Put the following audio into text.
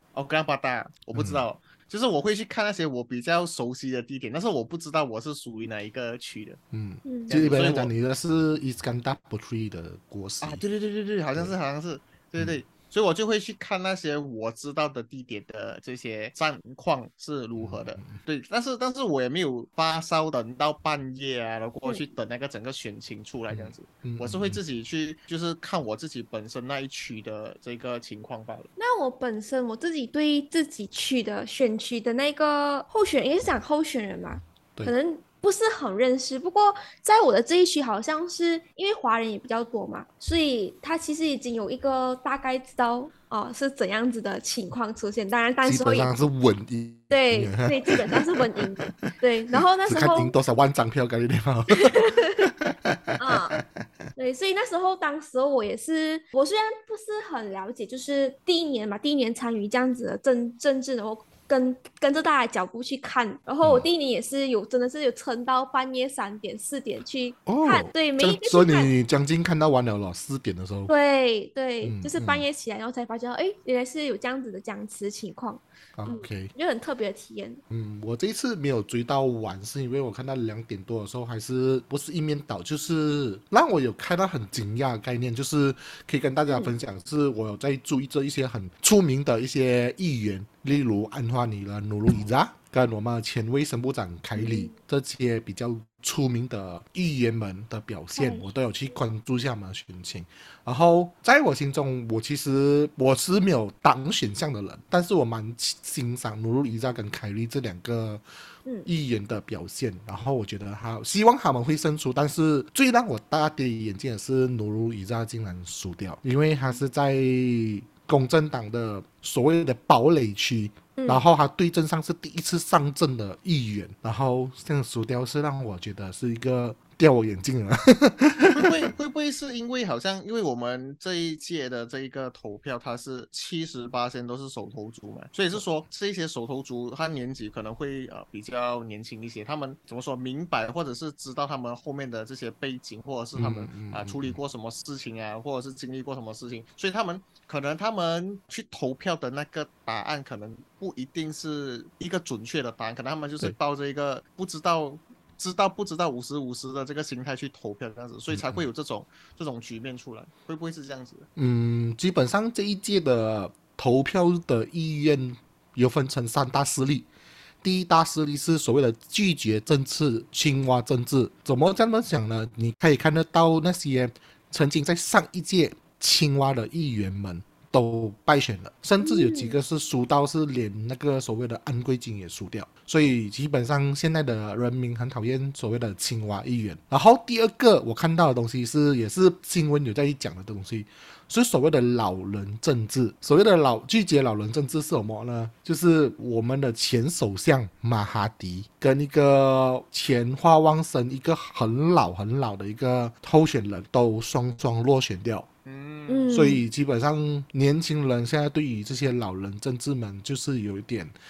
哦，格兰巴达，我不知道，就是我会去看那些我比较熟悉的地点，但是我不知道我是属于哪一个区的。嗯，嗯。就一般来讲，你的是伊斯干达布特的国师。啊，对对对对对，好像是好像是，对对对，所以我就会去看那些我知道的地点的这些战况是如何的，对，但是但是我也没有发烧等到半夜啊，然后过去等那个整个选情出来这样子，嗯我是会自己去就是看我自己本身那一区的这个情况罢了。那我本身我自己对自己区的选区的那个候选人，应该是讲候选人嘛，对。可能不是很认识。不过在我的这一区，好像是因为华人也比较多嘛，所以他其实已经有一个大概知道哦、是怎样子的情况出现。当然，当时候也基本上是稳赢，对对，基本上是稳赢的。对，然后那时候赢多少万张票概念嘛。啊，对，所以那时候，当时候我也是，我虽然不是很了解，就是第一年嘛，第一年参与这样子的政政治，然后跟跟着大家脚步去看，然后我嗯第一年也是有，真的是有撑到半夜三点四点去哦看，对，每一个这样所以。你将近看到完了了，四点的时候。对对，嗯就是半嗯夜起来，然后才发现，哎，原来是有这样子的僵持情况，啊 OK，就很特别的体验。嗯，我这一次没有追到晚，是因为我看到两点多的时候，还是不是一面倒，就是让我有看到很惊讶的概念，就是可以跟大家分享，是我有在注意这一些很出名的一些议员，例如安华尼的努鲁伊扎，跟我们前卫生部长凯里这些比较出名的议员们的表现嗯，我都有去关注一下他们的选情。然后在我心中，我其实我是没有党选项的人，但是我蛮欣赏努鲁伊扎跟凯利这两个嗯议员的表现。然后我觉得他希望他们会胜出，但是最让我大跌眼镜的是努鲁伊扎竟然输掉，因为他是在公正党的所谓的堡垒区。嗯然后他对阵上是第一次上阵的议员，然后这样输掉是让我觉得是一个掉我眼镜了。会不会会不会是因为好像因为我们这一届的这一个投票，他是七十八都是手头族嘛，所以是说这些手头族他年纪可能会呃比较年轻一些，他们怎么说明白或者是知道他们后面的这些背景，或者是他们啊、嗯嗯嗯处理过什么事情啊，或者是经历过什么事情，所以他们可能他们去投票的那个答案可能不一定是一个准确的答案，可能他们就是抱着一个不知道。知道不知道五十五十的这个心态去投票这样子，所以才会有这种这种局面出来，会不会是这样子？嗯，基本上这一届的投票的意愿有分成三大势力。第一大势力是所谓的拒绝政治、青蛙政治。怎么这么讲呢？你可以看得到那些曾经在上一届青蛙的议员们都败选了，甚至有几个是输到是连那个所谓的安贵金也输掉。所以基本上现在的人民很讨厌所谓的青蛙议员。然后第二个我看到的东西是，也是新闻有在讲的东西，是所谓的老人政治。所谓的老拒绝老人政治是什么呢？就是我们的前首相马哈迪跟一个前花旺生一个很老很老的一个候选人都双双落选掉。嗯嗯，所以基本上年轻人现在对于这些老人政治们就是有一点